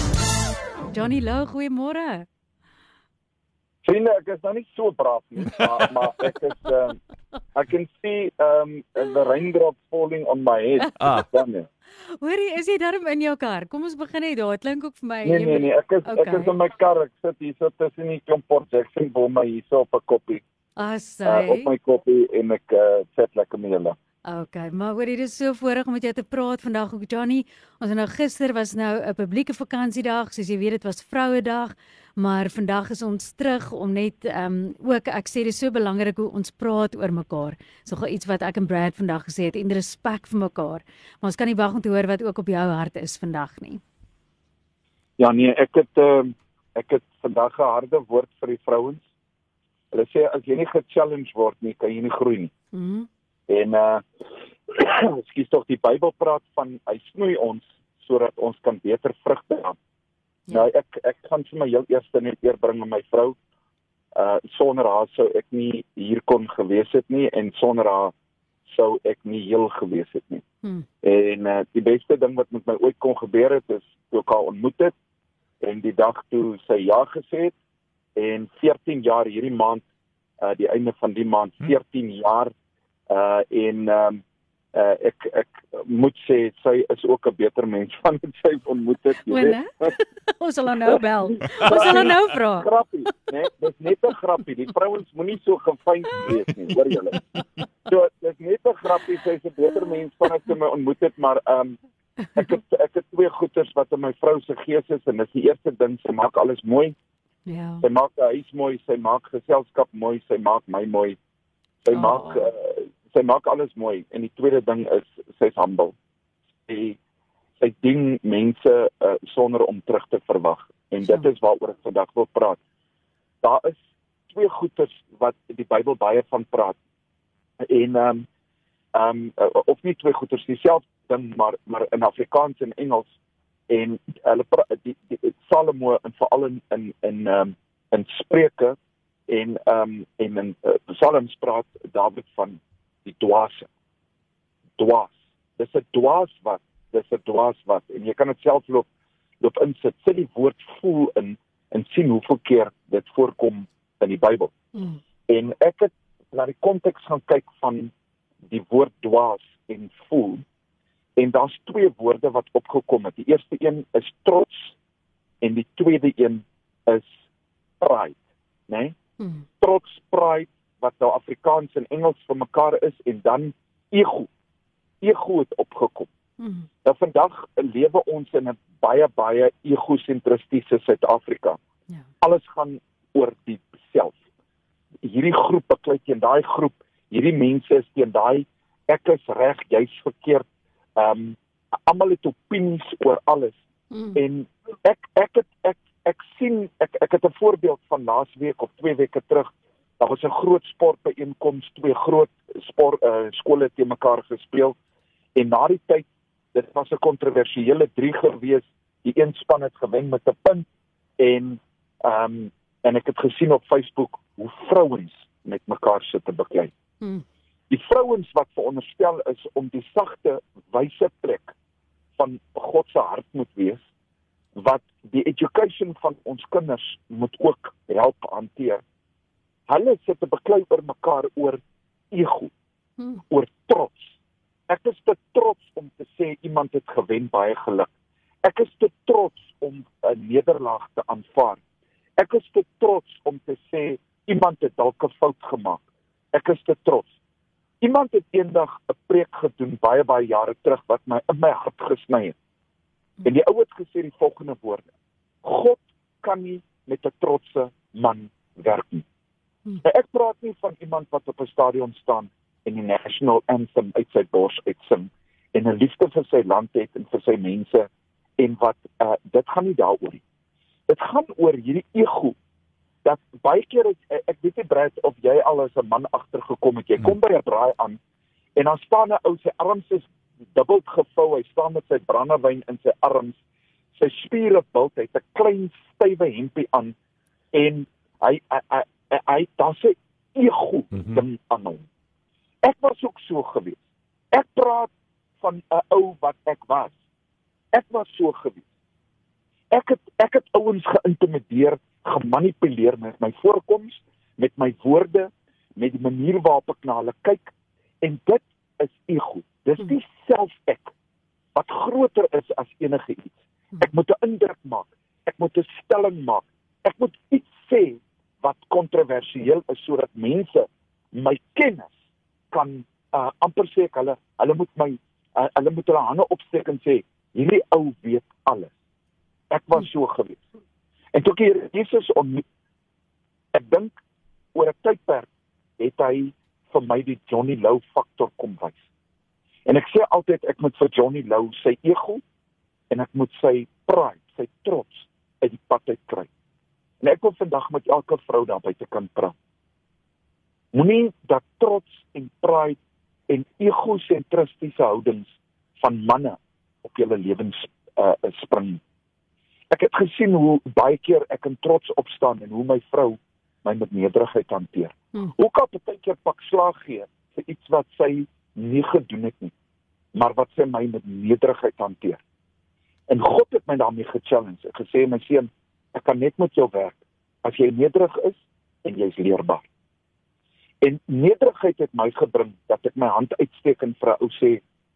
Johnny Lou, goeiemôre. Vriende, ek is nou nie so braaf nie, maar maar ek is um, I can see um the raindrops falling on my head. Ah. Hoorie, is jy darm in jou kar? Kom ons begin net daar. Dit klink ook vir my nee nee nee, ek is okay. ek is in my kar, ek sit hier so tussen die klomp Port Jackson bome hier so op 'n koppie, uh, Asai. op my koppie en ek uh, sit lekker met julle. Okay, maar hoor dit is so voorreg om met jou te praat vandag ook Johnny. Ons nou gister was nou 'n publieke vakansiedag, soos jy weet dit was Vrouedag, maar vandag is ons terug om net ehm um, ook ek sê dit is so belangrik hoe ons praat oor mekaar. Dis nogal iets wat ek en Brad vandag gesê het en respek vir mekaar. Maar ons kan nie wag om te hoor wat ook op jou hart is vandag nie. Ja nee, ek het uh, ek het vandag 'n harde woord vir die vrouens. Hulle sê as jy nie ge-challenge word nie, kan jy nie groei nie. Mhm. En uh skiet tog die Bybel praat van hy snoei ons sodat ons kan beter vrugte dra. Ja. Nou ek ek gaan vir my heel eerste net eerbring aan my vrou. Uh sonder haar sou ek nie hier kon gewees het nie en sonder haar sou ek nie heel gewees het nie. Hm. En uh die beste ding wat met my ooit kon gebeur het is toe ek haar ontmoet het en die dag toe sy ja gesê het en 14 jaar hierdie maand uh die einde van die maand 14 jaar uh en ehm um, uh ek ek moet sê sy is ook 'n beter mens van wat sy ontmoet het jy weet. ons sal haar nou bel. Ons sal haar nou vra. grappie, né? Nee, dis net 'n grappie. Die vrouens moenie so gefyn wees nie, hoor julle. So, dis net 'n grappie. Sy's 'n beter mens van wat ek my ontmoet het, maar ehm um, ek het ek het twee goeters wat in my vrou se gees is en dis die eerste ding, sy maak alles mooi. Ja. Sy maak 'n huis mooi, sy maak geselskap mooi, sy maak my mooi. Sy Oh. maak uh, sy maak alles mooi en die tweede ding is sy's humble. Sy sy ding mense uh, sonder om terug te verwag en dit Ja. is waaroor ek vandag wil praat. Daar is twee goeters wat die Bybel baie van praat. En ehm um, ehm um, of nie twee goeters dieselfde ding maar maar in Afrikaans en Engels en hulle die, die, die Salomo en veral in in in ehm um, in Spreuke en ehm um, en in uh, Psalms praat Dawid van die dwaase. Dwaas. Dis 'n dwaas wat, dis 'n dwaas wat en jy kan dit self loop loop insit. Sit die woord voel in en sien hoeveel keer dit voorkom in die Bybel. Mm. En ek het na die konteks gaan kyk van die woord dwaas en voel. En daar's twee woorde wat opgekom het. Die eerste een is trots en die tweede een is pride, né? Nee? Mm. Trots, pride wat nou Afrikaans en Engels vir mekaar is en dan ego. Ego het opgekom. Mm. Nou vandag lewe ons in 'n baie baie egosentristiese Suid-Afrika. Ja. Alles gaan oor die self. Hierdie groep beklei teen daai groep, hierdie mense is teen daai ek is reg, jy's verkeerd. Ehm um, almal het opinies oor alles Mm. en ek ek het ek ek sien ek ek het 'n voorbeeld van laasweek of 2 weke terug. Daar was 'n groot sportbyeenkoms, twee groot sport uh, skole te mekaar gespeel en na die tyd dit was 'n kontroversiële 3 gewees. Die een span het gewen met 'n punt en ehm um, en ek het gesien op Facebook hoe vrouens met mekaar sit te beklei. Mm. Die vrouens wat veronderstel is om die sagte wyse plek van God se hart moet wees wat die education van ons kinders moet ook help hanteer. Hulle sit te beklei oor mekaar oor ego, Mm. oor trots. Ek is te trots om te sê iemand het gewen baie geluk. Ek is te trots om 'n nederlaag te aanvaar. Ek is te trots om te sê iemand het dalk 'n fout gemaak. Ek is te trots. Iemand het eendag 'n preek gedoen baie baie jare terug wat my in my hart gesny het. En die ou het gesê die volgende woorde: God kan nie met 'n trotse man werk nie. Hmm. Ek praat nie van iemand wat op 'n stadion staan en die national anthem uit sy bors uitsing en 'n liefde vir sy land het en vir sy mense en wat uh, dit gaan nie daaroor nie. Dit gaan oor hierdie ego dat baie keer is, ek, ek weet nie Brad of jy al as 'n man agtergekom het jy kom by 'n braai aan en dan staan 'n ou sy arms is dubbel gevou hy staan met sy brandewyn in sy arms sy spiere bult hy het 'n klein stywe hempie aan en hy hy hy, hy, hy daar's 'n ego Mhm. ding aan hom. Ek was ook so gewees. Ek praat van 'n ou wat ek was. Ek was so gewees. Ek het ek het ouens geïntimideer, gemanipuleer met my voorkoms, met my woorde, met die manier waarop ek na hulle kyk en dit is ego. Dis die self-ek wat groter is as enige iets. Ek moet 'n indruk maak. Ek moet 'n stelling maak. Ek moet iets sê wat kontroversieel is sodat mense my kennis kan uh, amper sê ek hulle hulle moet my uh, hulle moet hulle hande opsteek en sê hierdie ou weet alles. Ek was so gewees. En toe ek hier Jesus ontmoet, ek dink oor 'n tydperk het hy vir my die Johnny Lou faktor kom wys. En ek sê altyd ek moet vir Johnny Lou sy ego en ek moet sy pride, sy trots uit die pad uit kry. Wil vandag met elke vrou daar buite kan praat. Moenie dat trots en pride en egosentristiese houdings van manne op julle lewens uh, spring. Ek het gesien hoe baie keer ek in trots opstaan en hoe my vrou my met nederigheid hanteer. Hmm. Hoe kan baie keer pak slag gee vir iets wat sy nie gedoen het nie, maar wat sy my met nederigheid hanteer. En God het my daarmee gechallenge. Ek gesê my seun, ek kan net met jou werk as jy nederig is en jy's leerbaar. En nederigheid het my gebring dat ek my hand uitsteek en vir 'n ou sê,